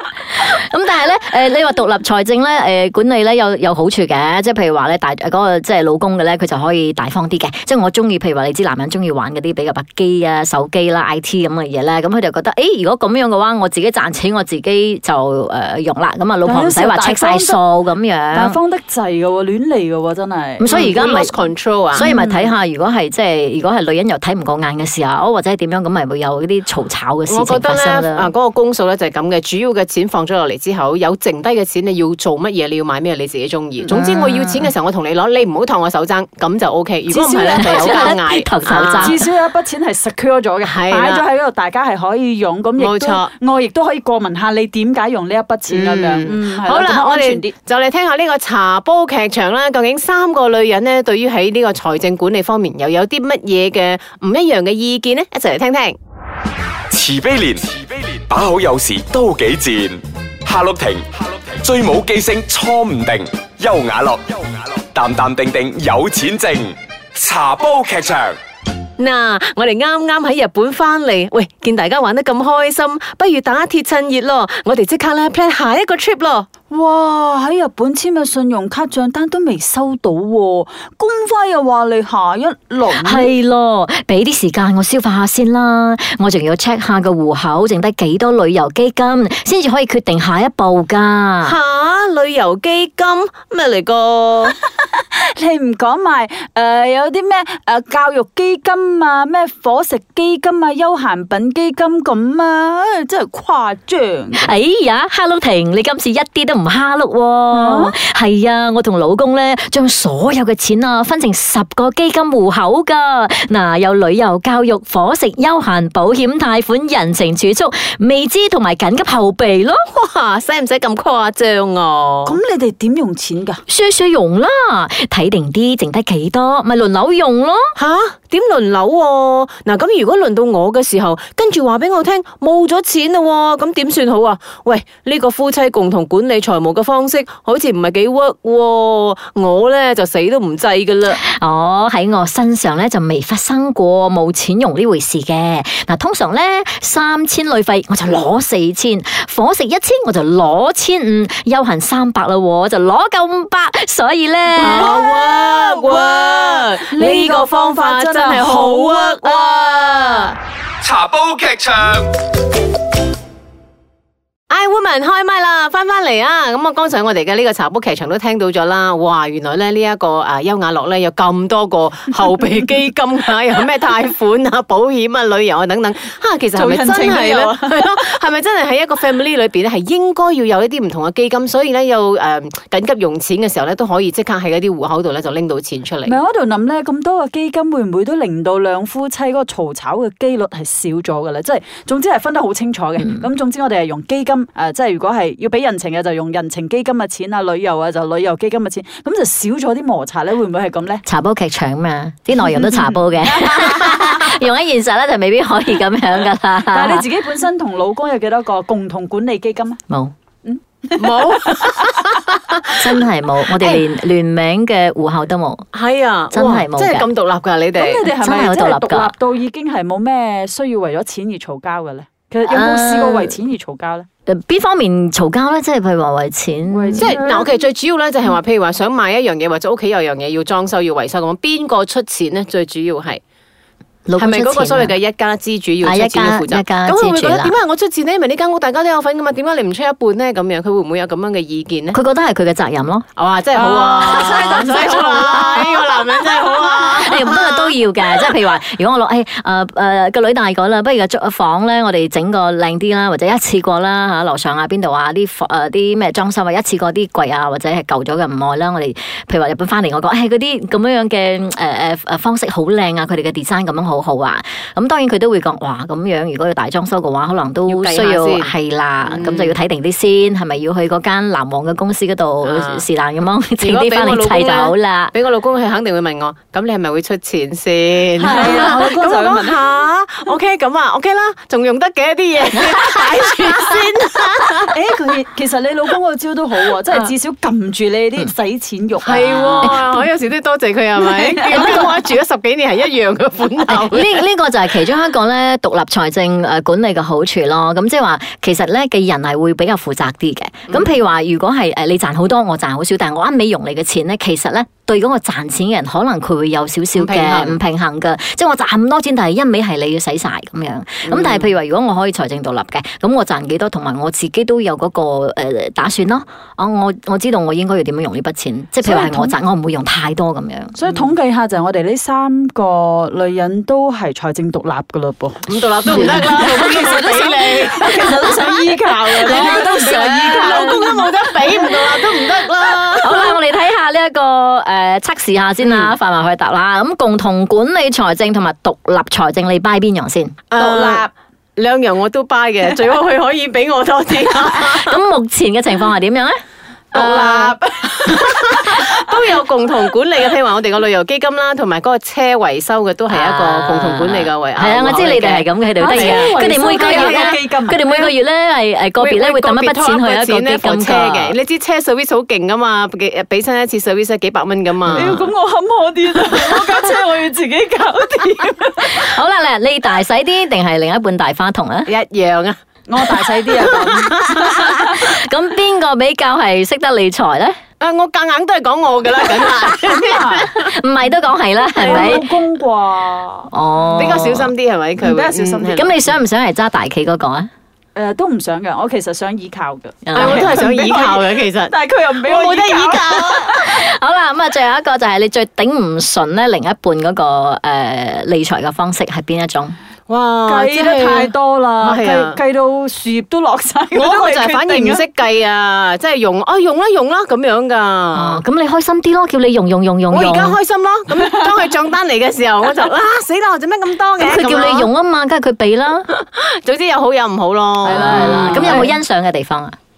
咁但係咧，誒、你話獨立財政咧，誒、管理咧有有好處嘅，即係譬如話咧，大嗰、個即係老公嘅咧，佢就可以大方啲嘅。即係我中意，譬如話你知男人中意玩嗰啲比較白機啊、手機啦、IT 咁嘅嘢咧，咁佢就覺得，誒、如果咁樣嘅話，我自己賺錢，我自己就誒、用啦。咁啊，老婆唔使話但係 check 有時晒候數咁大樣。方得滯嘅喎，亂嚟嘅喎，真係。啊咁所以而家咪 lost。control 啊！所以咪睇下，如果係即係，如果係女人又睇唔過眼嘅時候，或者係點樣咁，咪會有嗰啲嘈吵嘅事我覺情得發生咧，啊啦嗰、。個公數咧就係咁嘅，主要嘅錢放咗咗落嚟之後，有剩低嘅錢，你要做乜嘢，你要買咩，你自己中意。總之我要錢嘅時候，我同你攞，你唔好托我手踭，咁就 O K。如果唔係咧，至就少有交嗌，托手踭啊至少有一筆錢係 secure 咗嘅，係啦擺咗喺嗰度，大家係可以用，咁亦冇錯都我亦都可以過問下你點解用呢一筆錢咁樣。嗯係好咁啦，樣我安全啲哋就嚟聽下呢個茶煲劇場啦。究竟三個女人咧，對於喺呢個財政管理方面又有啲乜嘢嘅唔一樣嘅意見呢？一齊嚟聽聽。慈悲蓮，慈悲蓮，把好有時都幾賤。夏綠庭，夏綠庭，最冇記性錯唔定。優雅樂，優雅樂，淡淡定定有錢剩。茶煲劇場。嗱，我哋啱啱喺日本翻嚟，喂，見大家玩得咁開心，不如打鐵趁熱咯。我哋即刻咧 plan 下一個 trip 咯。哇！喺日本簽嘅信用卡帳單都未收到喎，公輝又話你下一輪。係咯，俾啲時間我消化下先啦。我仲要 check 下個戶口，剩低幾多旅遊基金，先至可以決定下一步噶。吓、旅遊基金咩嚟 噶？你唔講埋誒有啲咩誒教育基金啊、咩伙食基金啊、休閒品基金咁啊，唉真係誇張。哎呀，哈碌婷，你今次一啲都唔哈碌喎！係啊，我同老公咧將所有嘅錢啊分成十個基金户口噶。嗱，有旅遊、教育、伙食、休閒、保險、貸款、人情儲蓄、未知同埋緊急後備咯，哇，使唔使咁誇張啊？咁你哋點用錢㗎？衰衰用啦，睇定啲，剩低幾多咪輪流用咯。吓，點輪流喎、嗱，咁如果輪到我嘅時候，跟住話俾我聽冇咗錢啦、喎，咁點算好啊？喂，呢、個夫妻共同管理財務嘅方式好似唔係幾 work 喎、我咧就死都唔制噶啦。哦，喺我身上咧就未發生過冇錢用呢回事嘅。嗱，通常咧三千旅費我就攞四千，伙食一千我就攞千五，休閒三百啦，我就攞夠五百，所以咧。 啊 work 呢個方法真係好 work 啊！茶煲劇場。 I woman 開麥啦，翻翻嚟啊！咁啊，剛才我哋嘅呢個茶煲劇場都聽到咗啦。哇，原來咧呢一個啊優雅樂咧有咁多個後備基金啊， 有咩貸款啊、保險啊、旅遊啊等等。嚇，其實係咪真做人係情都咧？ 有啊係咯，係咪真係喺一個 family 裏邊咧，係應該要有一啲唔同嘅基金，所以咧有誒緊急用錢嘅時候咧，都可以即刻喺一啲戶口度咧就拎到錢出嚟唔。係我喺度諗咧，咁多個基金會唔會都令到兩夫妻嗰個嘈吵嘅機率係少咗㗎咧？即係總之係分得好清楚嘅。嗯咁、總之我哋係用基金誒、呃即係如果係要俾人情嘅就用人情基金嘅錢啊，旅遊啊就旅遊基金嘅錢，咁就少咗啲摩擦咧，會唔會係咁咧？茶煲劇場嘛，啲內容都茶 煲嘅，用喺現實咧就未必可以咁樣噶啦。但係你自己本身同老公有幾多個共同管理基金啊？冇，冇，真係冇，我 哎哋連聯名嘅戶口都冇。係啊，真係哇冇真係嘅咁獨立㗎，你哋咁你哋係真係有咪真獨係立㗎獨立到已經係冇咩需要為咗錢而嘈交嘅咧？其實有冇試過為錢而嘈交咧？誒邊方面嘈交咧？即係譬如話為錢，為即係嗱，我其實最主要咧就係話，譬如話想買一樣嘢，或者屋企有樣嘢要裝修要維修咁，邊個出錢咧？最主要係老係公咪嗰出個錢所謂啊嘅一家之主要啊出錢要負一家責？一家咁佢會之覺主得啦點解我出錢呢？因為呢間屋大家都有份噶嘛，點解你唔出一半咧？咁樣佢會唔會有咁樣嘅意見咧？佢覺得係佢嘅責任咯。 哇，真係好啊！啊真係好啊！呢個男人真係好啊！ 誒不過哎都要 嘅，即係譬如話，如果我攞誒誒誒呃個女大咗啦，不如就租個呃房咧，我哋整個靚啲啦，或者一次過啦嚇，樓上啊邊度啊啲房誒啲咩裝修啊，一次過啲櫃啊或者係舊咗嘅唔愛啦，我哋譬如話日本翻嚟，我講誒嗰啲咁樣樣嘅誒誒誒方式好靚啊，佢哋嘅 design 咁樣好好啊，咁當然佢都會講哇咁樣，如果要大裝修嘅話，可能都要計需下要先係啦，嗯咁就要睇定啲先，係咪要去嗰間南王嘅公司嗰啊度是但咁樣整如果俾啲翻我嚟老公砌就咧好啦。俾我老公，佢肯定會問我：咁你係咪會出錢先？係啊我老公咁就我會講問下 OK 咁啊，OK 啦，仲用得嘅啲嘢 擺住先。啊誒佢其實你老公個招都好喎，即係至少撳住你啲使錢欲啊。啊嗯係喎，我有時都多謝佢係咪？咁我住咗十幾年係一樣嘅款 呢頭。呢個就係其中一個咧獨立財政誒管理嘅好處咯。咁即係話，其實咧嘅人係會比嗯呃較負責啲嘅。咁譬如話，如果係誒你賺好多，我賺好少，但係我一味用你嘅錢咧，其實咧對嗰個賺錢嘅人，可能佢會有少少唔平嘅衡唔平衡嘅，即係我賺咁多錢，但係一味係你要使晒咁樣。嗯咁但係譬如話，如果我可以財政獨立嘅，咁我賺幾多，同埋我自己都有嗰個呃打算咯。啊我我知道我應該要點樣用呢筆錢，即係譬如話係我賺，我唔會用太多咁樣。所以統計下就係我哋呢三個女人都係財政獨立噶嘞噃。五獨 立都唔得啦，老公其實都想你，其實都想依靠 嘅，兩個都想依靠。老公都冇得俾，唔獨立都唔得啦。好啦，我哋睇下呢、一個誒測試下先啦，範圍去答啦。咁共同管理財政同埋獨立財政，你 buy 邊 樣先？獨立啊兩樣我都 buy 嘅，最好佢可以俾我多啲。咁目前嘅情況係點樣咧？獨立 都有共同管理嘅，譬如話我哋個旅遊基金啦，同埋嗰個車維修嘅都係一個共同管理嘅位。啊係啊，我知你哋係咁嘅，佢哋好得意啊啊佢哋每個月咧有個基金啊，佢哋每個月咧係誒個別咧會抌一筆錢去一個基金車嘅，㗎。你知車 service 好勁噶嘛，幾俾親一次 service 幾百蚊噶嘛。要哎咁我坎坷啲啦，我架車我要自己搞掂。好啦，你你大使啲定係另一半大花 筒啊？一樣啊， 我大細 啲啊，咁邊個比較係識得理財咧？啊我夾硬都係講我噶啦，梗係唔係都講係啦，係咪？公啩？哦，比較小心啲係咪？佢會比較小心啲嗯係啦咁你想唔想係揸大企嗰個啊？誒都唔想嘅，我其實想依靠嘅，啊我都 係想依靠嘅，其實但係佢又唔俾我我冇得依依靠。靠。好啦，咁啊，最後一個就係你最頂唔順咧，另一半嗰、個呃理財嘅方式係邊一種？哇！計真得係啊太多啦，係啊計計到樹葉都落晒。我嗰個就係係反而唔識計啊，即係用啊用啦用啦咁樣哦噶，。咁你開心啲咯，叫你用用用用我而用。家開心咯，咁當佢帳單嚟嘅時候，我就啊死啦！做咩咁多嘅？咁佢咁叫咯哦你，用啊嘛，梗係佢俾啦。總之有好有唔好咯。係啦係啦咁有冇欣賞嘅地方啊？